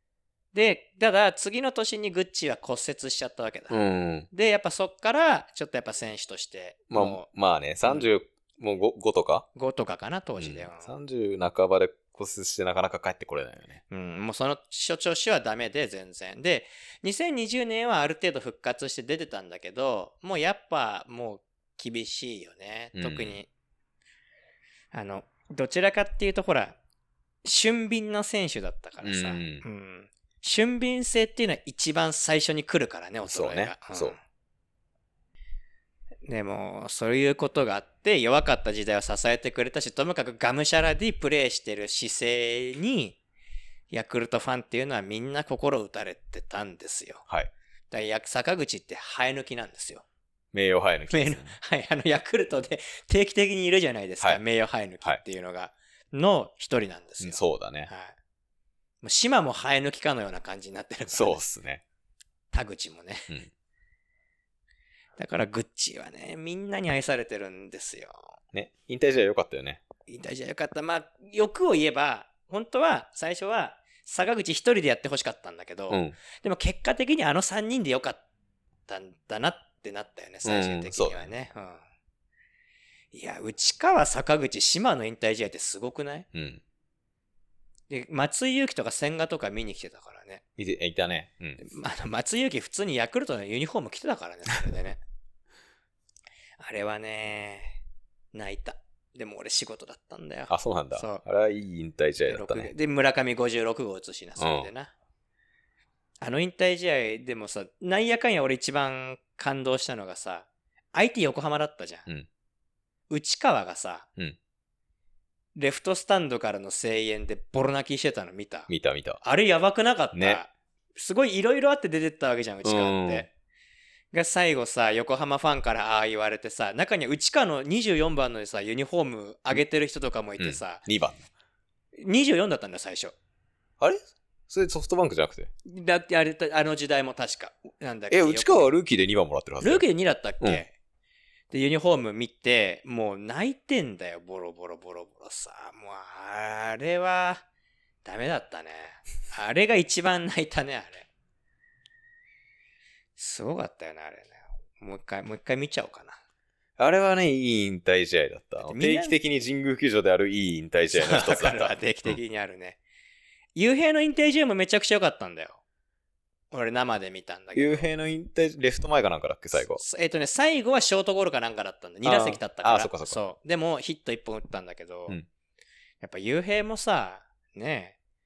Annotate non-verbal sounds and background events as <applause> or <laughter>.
で、ただ、次の年にグッチは骨折しちゃったわけだ。うん。で、やっぱそっから、ちょっとやっぱ選手として、まあも、まあね、30、もう 5, 5とか5とかかな、当時では。うん30半ばで骨折してなかなか帰ってこれないよね。うん、もうその所調子はダメで全然。で、2020年はある程度復活して出てたんだけど、もうやっぱもう厳しいよねう。ん特に、あの、どちらかっていうとほら、俊敏な選手だったからさ、うんん俊敏性っていうのは一番最初に来るからね、おそうねそうでも、そういうことがあって、弱かった時代を支えてくれたし、ともかくがむしゃらでプレーしてる姿勢に、ヤクルトファンっていうのはみんな心打たれてたんですよ。はい。だからや、坂口って生え抜きなんですよ。 <laughs> 名誉杯の気名です誉、はい、あの、ヤクルトで定期的にいるじゃないですか、はい名誉生え抜きっていうのが、の一人なんですうよ。んそうだね。はい。もう島も生え抜きかのような感じになってるからねそうっすね。田口もね。うんだから、グッチはね、みんなに愛されてるんですよ。ね。引退試合良かったよね。引退じゃよかった。まあ、欲を言えば、本当は最初は坂口一人でやってほしかったんだけど、うん。でも結果的にあの3人でよかったんだなってなったよね、最終的にはね。うんいや、内川、坂口、島の引退試合ってすごくないうん。で松井裕樹とか千賀とか見に来てたからね。いていたね。うん。あの松井裕樹普通にヤクルトのユニフォーム着てたからね、それでね。 <laughs> あれはね、泣いた。でも俺仕事だったんだよ。あ、そうなんだ。そうあれはいい引退試合だった六ね。で、村上56号打つしな、それでな。あの引退試合でもさ、なんやかんや俺一番感動したのがさ、相手横浜だったじゃん。うん内川がさ、うんレフトスタンドからの声援でボロ泣きしてたの見た。見た見た。あれやばくなかった。ねすごいいろいろあって出てったわけじゃん、内川って。が最後さ、横浜ファンからああ言われてさ、中には内川の24番のさ、ユニフォーム上げてる人とかもいてさ、 2番。 24だったんだよ、最初。あれそれソフトバンクじゃなくて。だってあれた、あの時代も確か。なんだっけえ、内川はルーキーで2番もらってるはずルーキーーで2だったっけ、うんで、ユニフォーム見て、もう泣いてんだよ、ボロボロボロボロさ。もう、あれは、ダメだったね。あれが一番泣いたね、あれ。すごかったよね、あれね。もう一回、もう一回見ちゃおうかな。あれはね、いい引退試合だった。ってみん定な期的に神宮球場であるいい引退試合の一つだわかっ <laughs> るわた。定期的にあるね。雄平の引退試合もめちゃくちゃ良かったんだよ。俺生で見たんだけど。雄平の引退、レフト前かなんかだっけ、最後。そえっ、とね、最後はショートゴロかなんかだったんだ。2打席だったから。あーそっかそっかう。でも、ヒット1本打ったんだけど、うんやっぱ、雄平もさ、ねえ、